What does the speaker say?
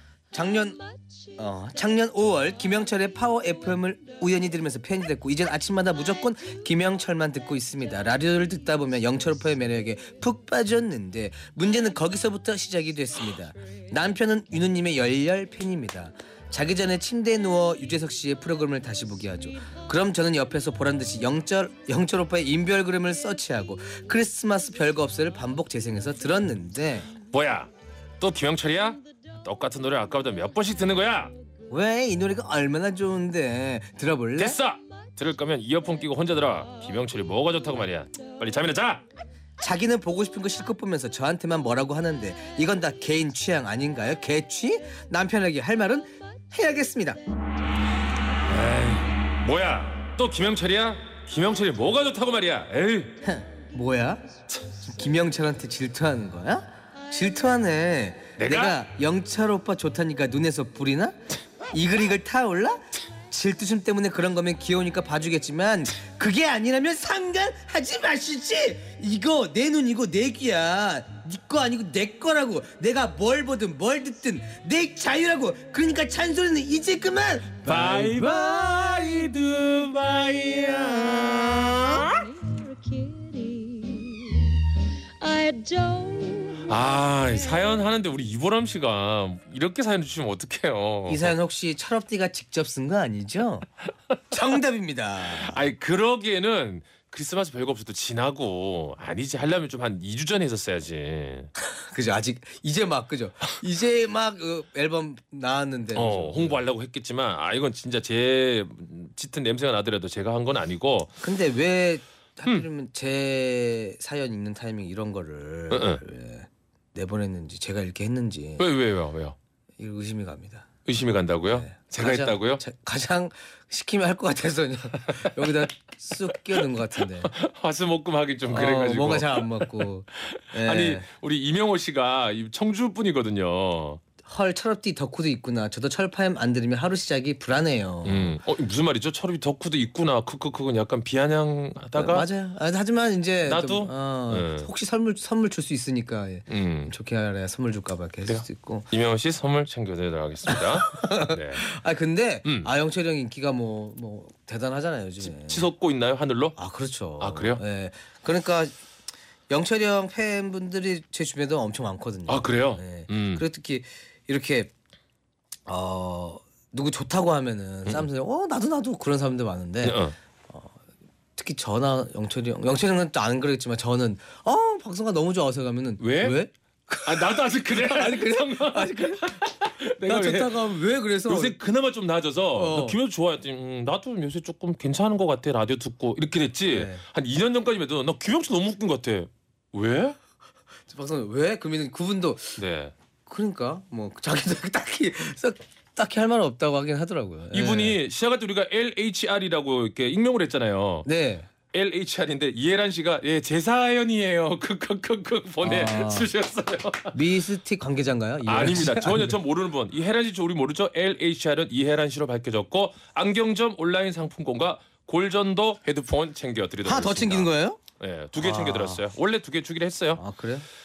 작년 어 작년 5월 김영철의 파워 FM을 우연히 들으면서 팬이 됐고 이젠 아침마다 무조건 김영철만 듣고 있습니다. 라디오를 듣다 보면 영철 오빠의 매력에 푹 빠졌는데 문제는 거기서부터 시작이 됐습니다. 남편은 윤우님의 열렬 팬입니다. 자기 전에 침대에 누워 유재석 씨의 프로그램을 다시 보게 하죠. 그럼 저는 옆에서 보란 듯이 영철 영철 오빠의 인비 얼그램을 서치하고 크리스마스 별거 없어를 반복 재생해서 들었는데 뭐야? 또 김영철이야? 똑같은 노래 아까보다 몇 번씩 듣는 거야? 왜 이 노래가 얼마나 좋은데 들어볼래? 됐어. 들을 거면 이어폰 끼고 혼자 들어. 김영철이 뭐가 좋다고 말이야. 빨리 잠이나 자. 자기는 보고 싶은 거 실컷 보면서 저한테만 뭐라고 하는데 이건 다 개인 취향 아닌가요? 개취? 남편에게 할 말은 해야겠습니다. 뭐야? 또 김영철이야? 김영철이 뭐가 좋다고 말이야? 에이. 뭐야? 김영철한테 질투하는 거야? 질투하네. 내가? 영철 오빠 좋다니까 눈에서 불이나? 이글이글 타올라? 질투심 때문에 그런 거면 귀여우니까 봐주겠지만 그게 아니라면 상관하지 마시지. 이거 내 눈이고 내 귀야. 네 거 아니고 내 거라고. 내가 뭘 보든 뭘 듣든 내 자유라고. 그러니까 잔소리는 이제 그만. 바이바이 두바이야. You're a kitty. I don't. 아, 이 사연 하는데 우리 이보람 씨가 이렇게 사연 주시면 어떡해요? 이 사연 혹시 철업디가 직접 쓴 거 아니죠? 정답입니다. 아니 그러기에는 크리스마스 별거 없어도 지나고 아니지 하려면 좀 한 2주 전에 했었어야지. 네, 그죠 아직 이제 막 그죠 이제 막 어, 앨범 나왔는데 어, 홍보하려고 했겠지만 아 이건 진짜 제 짙은 냄새가 나더라도 제가 한 건 아니고 근데 왜 하필이면 제 사연 읽는 타이밍 이런 거를 음. 응, 응. 왜 내보냈는지 제가 이렇게 했는지 왜 왜 왜 왜요? 이 의심이 갑니다. 의심이 간다고요? 네. 제가 가장- 했다고요? 자- 가장 시키면 할 것 같아서 그냥 여기다 쑥 끼워둔 것 같은데 화수목금 하기 좀 음, 어, 그래가지고 뭔가 잘 안 맞고 예. 아니 우리 이명호 씨가 이 청주 분이거든요. 헐 철업디 덕후도 있구나 저도 철파엠 안 들으면 하루 시작이 불안해요. 음, 어 무슨 말이죠? 철이 덕후도 있구나. 크크크는 약간 비아냥하다가 맞아요. 아, 하지만 이제 나도? 좀, 어, 네. 혹시 선물 선물 줄 수 있으니까 예. 음, 좋게 알아야 선물 줄까봐 이렇게 했을 수도 있고. 이명호 씨 선물 챙겨드리도록 하겠습니다. 네. 아 근데 음. 아 영철 형 인기가 뭐 뭐 대단하잖아요 요즘에. 치솟고 있나요 하늘로? 아 그렇죠. 네. 아, 그래요? 예. 그러니까 영철 형 팬분들이 제 주변에도 엄청 많거든요. 아 그래요? 예. 음. 그리고 특히 이렇게 어 누구 좋다고 하면은 음. 사람들이 어 나도 나도 그런 사람들 많은데 어. 특히 저나 영철이 형 영철이 형은 또 안 그랬지만 저는 어 박성가 너무 좋아서 가면은 왜? 왜? 아 나도 아직 그래. 아직 그래. 아직 그래. 나 내가 왜? 좋다고 하면 왜 그래서 요새 그나마 좀 나아져서 어. 나 김현수 좋아했더니 음, 나도 요새 조금 괜찮은 것 같아 라디오 듣고 이렇게 됐지 네. 한 2년 전까지만 해도 나 김현수 너무 웃긴 것 같아 왜? 박성가 왜? 그러면 그분도 네 그러니까 뭐 자기도 딱히 썩- 딱히 할 말은 없다고 하긴 하더라고요. 예. 이분이 시작할 때 우리가 LHR이라고 이렇게 익명을 했잖아요 네. LHR인데 이혜란 씨가 예, 제 사연이에요. 그, 크크크크 보내 아. 주셨어요. 미스틱 관계자인가요? 예. 이 아닙니다. 여자? 전혀 전 모르는 분. 이혜란 씨 우리 모르죠? LHR은 이혜란 씨로 밝혀졌고 안경점 온라인 상품권과 골전도 헤드폰 챙겨 드리도록 하나 더 챙기는 거예요? 예, 두 개 아. 챙겨 드렸어요. 원래 두 개 주기로 했어요. 아 그래요?